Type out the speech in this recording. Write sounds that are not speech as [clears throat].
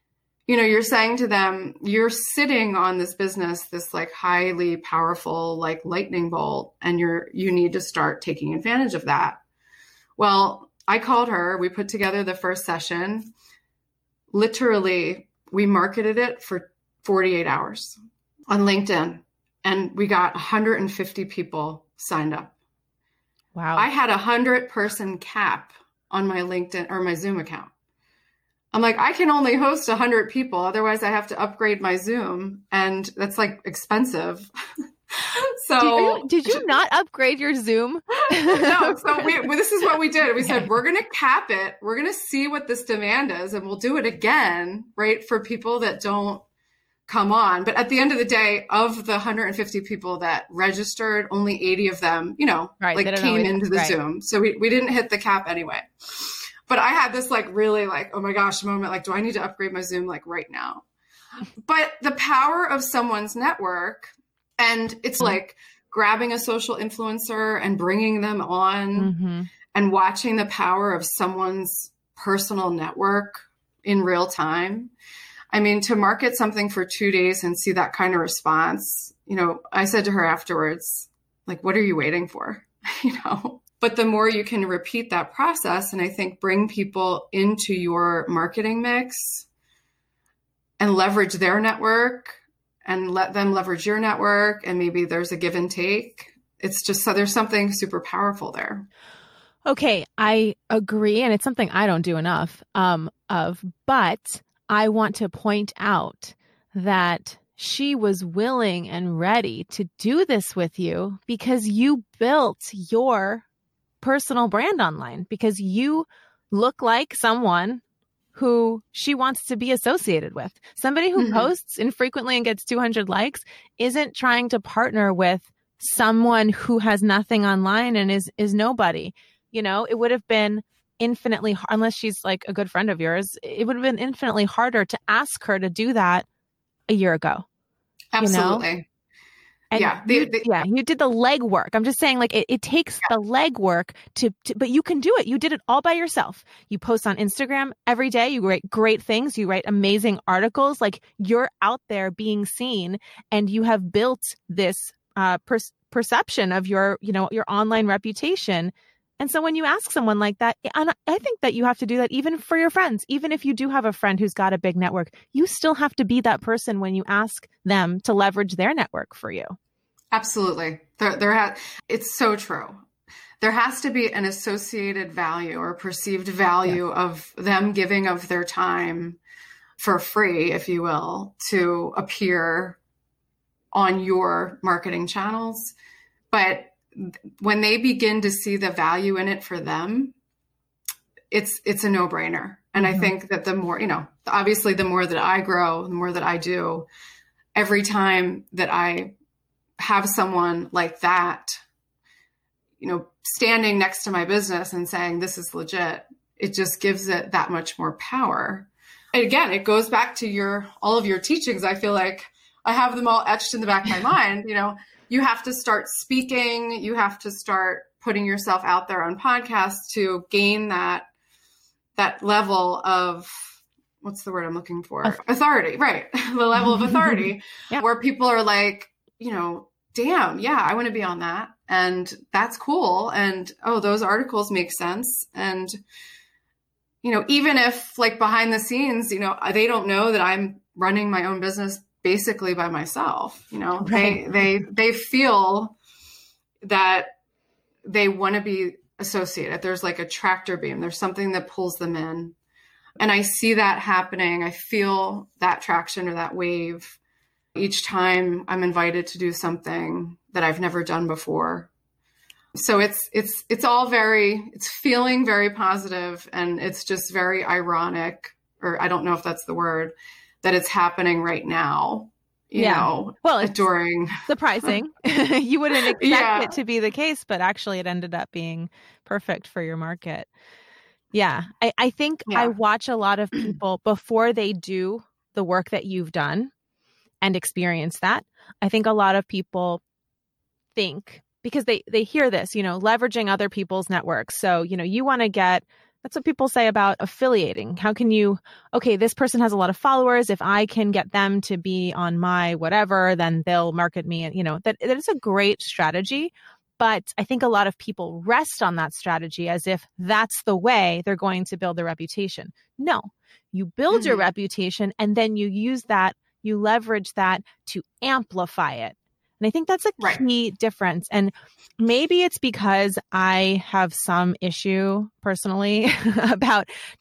you know, you're saying to them, you're sitting on this business, this like highly powerful, like lightning bolt, and you're, you need to start taking advantage of that. Well, I called her, we put together the first session. Literally, we marketed it for 48 hours on LinkedIn and we got 150 people signed up. Wow. I had a 100 person cap on my LinkedIn or my Zoom account. I'm like, I can only host a 100 people. Otherwise, I have to upgrade my Zoom, and that's like expensive. [laughs] so, did you, did you, not upgrade your Zoom? [laughs] no. So, we, well, [laughs] this is what we did. We said, we're going to cap it. We're going to see what this demand is, and we'll do it again, right? For people that don't come on. But at the end of the day, of the 150 people that registered, only 80 of them, you know, right, like came into the right. Zoom. So we, we didn't hit the cap anyway. But I had this like really like, oh my gosh moment, like, do I need to upgrade my Zoom like right now? But the power of someone's network, and it's mm-hmm. like grabbing a social influencer and bringing them on mm-hmm. and watching the power of someone's personal network in real time I mean, to market something for two days and see that kind of response, you know, I said to her afterwards, like, what are you waiting for? [laughs] you know, but the more you can repeat that process and I think bring people into your marketing mix and leverage their network and let them leverage your network and maybe there's a give and take. It's just so there's something super powerful there. Okay, I agree and it's something I don't do enough um of, but I want to point out that she was willing and ready to do this with you because you built your personal brand online because you look like someone who she wants to be associated with. Somebody who mm-hmm. posts infrequently and gets 200 likes isn't trying to partner with someone who has nothing online and is is nobody. You know, it would have been infinitely unless she's like a good friend of yours, it would have been infinitely harder to ask her to do that a year ago. Absolutely. You know? And yeah, you, yeah, you did the legwork. I'm just saying, like, it, it takes yeah. the legwork to, to, but you can do it. You did it all by yourself. You post on Instagram every day. You write great things. You write amazing articles. Like, you're out there being seen, and you have built this uh, per- perception of your, you know, your online reputation and so when you ask someone like that, and I think that you have to do that even for your friends. Even if you do have a friend who's got a big network, you still have to be that person when you ask them to leverage their network for you. Absolutely. There, there ha- it's so true. There has to be an associated value or perceived value yes. of them giving of their time for free, if you will, to appear on your marketing channels. But when they begin to see the value in it for them, it's it's a no-brainer. And mm-hmm. I think that the more, you know, obviously the more that I grow, the more that I do, every time that I have someone like that, you know, standing next to my business and saying this is legit, it just gives it that much more power. And again, it goes back to your all of your teachings. I feel like I have them all etched in the back of my mind, you know, you have to start speaking, you have to start putting yourself out there on podcasts to gain that that level of what's the word I'm looking for? Authority, right. [laughs] the level of authority [laughs] yeah. where people are like, you know, damn, yeah, I want to be on that. And that's cool. And oh, those articles make sense. And, you know, even if like behind the scenes, you know, they don't know that I'm running my own business basically by myself you know? Right. they they they feel that they want to be associated. There's like a tractor beam. There's something that pulls them in. And i see that happening. I feel that traction or that wave each time i'm invited to do something that i've never done before. So it's it's it's all very it's feeling very positive and it's just very ironic or i don't know if that's the word that it's happening right now you yeah. know well it's during [laughs] surprising [laughs] you wouldn't expect yeah. it to be the case but actually it ended up being perfect for your market yeah i, I think yeah. i watch a lot of people [clears throat] before they do the work that you've done and experience that i think a lot of people think because they they hear this you know leveraging other people's networks so you know you want to get that's what people say about affiliating. How can you, okay, this person has a lot of followers. If I can get them to be on my whatever, then they'll market me. And, you know, that, that is a great strategy. But I think a lot of people rest on that strategy as if that's the way they're going to build their reputation. No, you build mm-hmm. your reputation and then you use that, you leverage that to amplify it. And I think that's a key right. difference. And maybe it's because I have some issue personally [laughs] about